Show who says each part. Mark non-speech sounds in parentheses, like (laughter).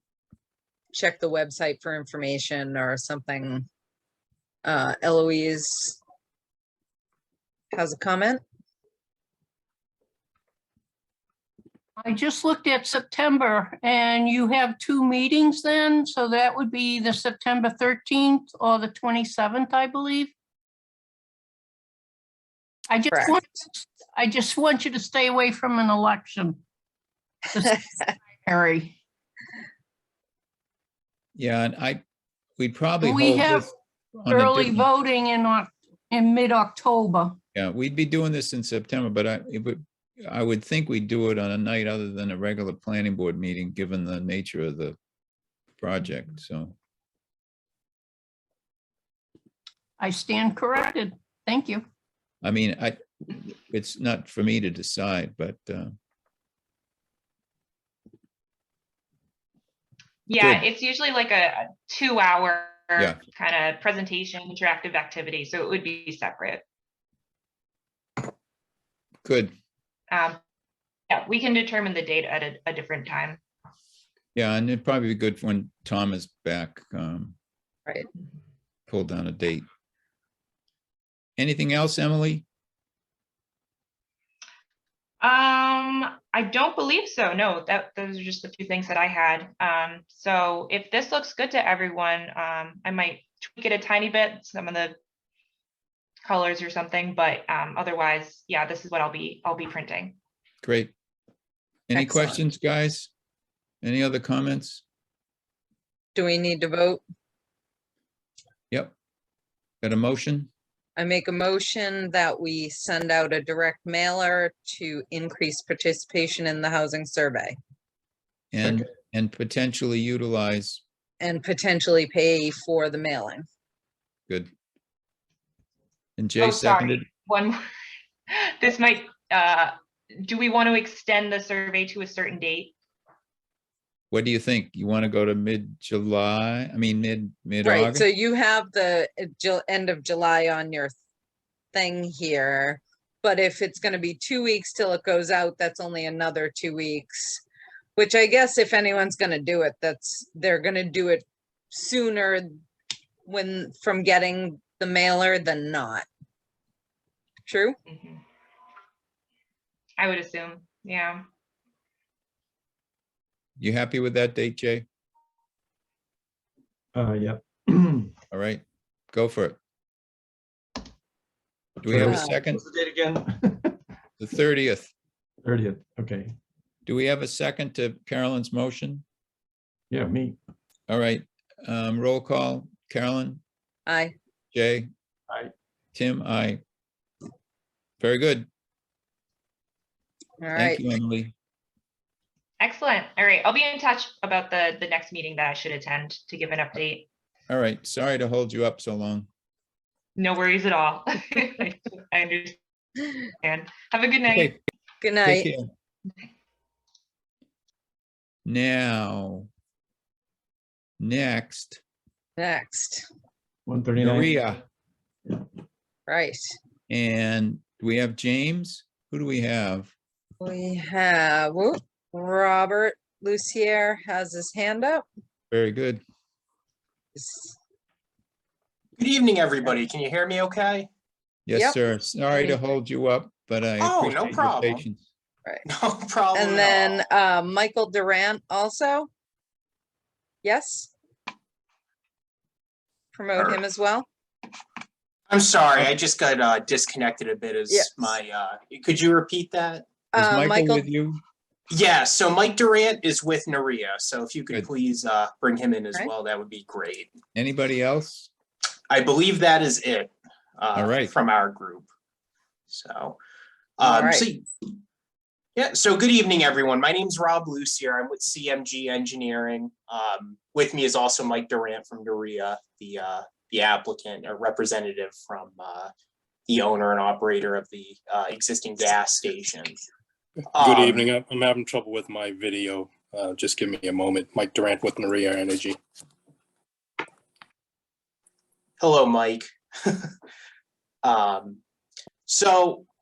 Speaker 1: Check the website for information or something. Uh, Eloise has a comment?
Speaker 2: I just looked at September and you have two meetings then, so that would be the September thirteenth or the twenty-seventh, I believe. I just
Speaker 1: Correct.
Speaker 2: want, I just want you to stay away from an election. This Harry,
Speaker 3: Yeah, and I, we'd probably
Speaker 2: we
Speaker 3: hold
Speaker 2: have
Speaker 3: this, on a
Speaker 2: early
Speaker 3: different-
Speaker 2: voting in, Oc- in mid-October.
Speaker 3: yeah, we'd be doing this in September, but I, it would, I would think we'd do it on a night other than a regular planning board meeting, given the nature of the project, so.
Speaker 2: I stand corrected. Thank you.
Speaker 3: I mean, I, it's not for me to decide, but, uh,
Speaker 4: Yeah,
Speaker 3: Good.
Speaker 4: it's usually like a two hour
Speaker 3: Yeah.
Speaker 4: kind of presentation, interactive activity. So it would be separate.
Speaker 3: good.
Speaker 4: Um, yeah, we can determine the date at a, a different time.
Speaker 3: Yeah, and it'd probably be good for when Tom is back. um,
Speaker 1: Right.
Speaker 3: Pull down a date. Anything else, Emily?
Speaker 4: Um, I don't believe so. No, that those are just the two things that I had. Um, so if this looks good to everyone, um, I might tweak it a tiny bit, some of the colors or something, but um, otherwise, yeah, this is what I'll be I'll be printing.
Speaker 3: Great. Any
Speaker 1: Excellent.
Speaker 3: questions, guys? Any other comments?
Speaker 1: Do we need to vote?
Speaker 3: Yep. Got a motion?
Speaker 1: I make a motion that we send out a direct mailer to increase participation in the housing survey
Speaker 3: And, and potentially utilize,
Speaker 1: and potentially pay for the mailing.
Speaker 3: good. And
Speaker 4: Oh,
Speaker 3: Jay
Speaker 4: sorry.
Speaker 3: seconded,
Speaker 4: One, more. (laughs) this might, uh, do we want to extend the survey to a certain date?
Speaker 3: what do you think? You want to go to mid-July? I mean, mid,
Speaker 1: Right, so
Speaker 3: mid-August?
Speaker 1: you have the uh, Ju- end of July on your thing here. But if it's gonna be two weeks till it goes out, that's only another two weeks. Which I guess if anyone's gonna do it, that's, they're gonna do it sooner when, from getting the mailer than not. True?
Speaker 4: Mhm. I would assume, yeah.
Speaker 3: You happy with that date, Jay?
Speaker 5: Uh, yep.
Speaker 3: All right, go for it. Do we have a
Speaker 1: Uh,
Speaker 3: second?
Speaker 5: What's the date again?
Speaker 3: (laughs) The thirtieth.
Speaker 5: Thirtieth, okay,
Speaker 3: Do we have a second to Carolyn's motion?
Speaker 5: yeah, me,
Speaker 3: All right, um, roll call. Carolyn,
Speaker 1: Aye,
Speaker 3: Jay?
Speaker 5: Aye.
Speaker 3: Tim, I. Very good.
Speaker 1: all
Speaker 3: Thank
Speaker 1: right,
Speaker 3: you, Emily.
Speaker 4: Excellent. All right, I'll be in touch about the, the next meeting that I should attend to give an update.
Speaker 3: All right, sorry to hold you up so long.
Speaker 4: No worries at all. (laughs) I understand. Have a good night.
Speaker 3: Okay,
Speaker 1: good
Speaker 3: take
Speaker 1: night.
Speaker 3: care. Now. Next,
Speaker 1: Next,
Speaker 5: one thirty-nine.
Speaker 3: Maria,
Speaker 1: right,
Speaker 3: and we have James. Who do we have?
Speaker 1: we have, whoop, Robert Lucier has his hand up.
Speaker 3: Very good.
Speaker 1: Is-
Speaker 6: Good evening, everybody. Can you hear me okay? (laughs)
Speaker 3: Yes,
Speaker 1: Yep.
Speaker 3: sir. Sorry to
Speaker 1: Okay.
Speaker 3: hold you up, but I
Speaker 6: Oh, no
Speaker 3: appreciate your
Speaker 6: problem.
Speaker 3: patience.
Speaker 6: No
Speaker 3: Oh,
Speaker 6: problem.
Speaker 1: And
Speaker 6: at all.
Speaker 1: then uh, Michael Durant also? Yes? Promote him
Speaker 6: Sure.
Speaker 1: as well?
Speaker 6: I'm sorry, I just got uh, disconnected a bit as
Speaker 1: Yes.
Speaker 6: my, uh, could you repeat that?
Speaker 1: Uh,
Speaker 3: Is Michael
Speaker 1: Michael,
Speaker 3: with you?
Speaker 6: Yeah, so Mike Durant is with Naria, so if you
Speaker 3: Good.
Speaker 6: could please uh, bring him in as
Speaker 1: Right.
Speaker 6: well, that would be great.
Speaker 3: Anybody else?
Speaker 6: I believe that is it. uh,
Speaker 3: All right.
Speaker 6: From our group. So.
Speaker 1: All
Speaker 6: um,
Speaker 1: right.
Speaker 6: so- Yeah, so good evening, everyone. My name's Rob Lucier. I'm with CMG Engineering. Um, with me is also Mike Durant from Urea, the, uh, the applicant or representative from, uh, the owner and operator of the, uh, existing gas station.
Speaker 7: Good
Speaker 6: Um,
Speaker 7: evening. I- I'm having trouble with my video. Uh, Just give me a moment. Mike Durant with Maria Energy.
Speaker 6: Hello, Mike. (laughs) Um, so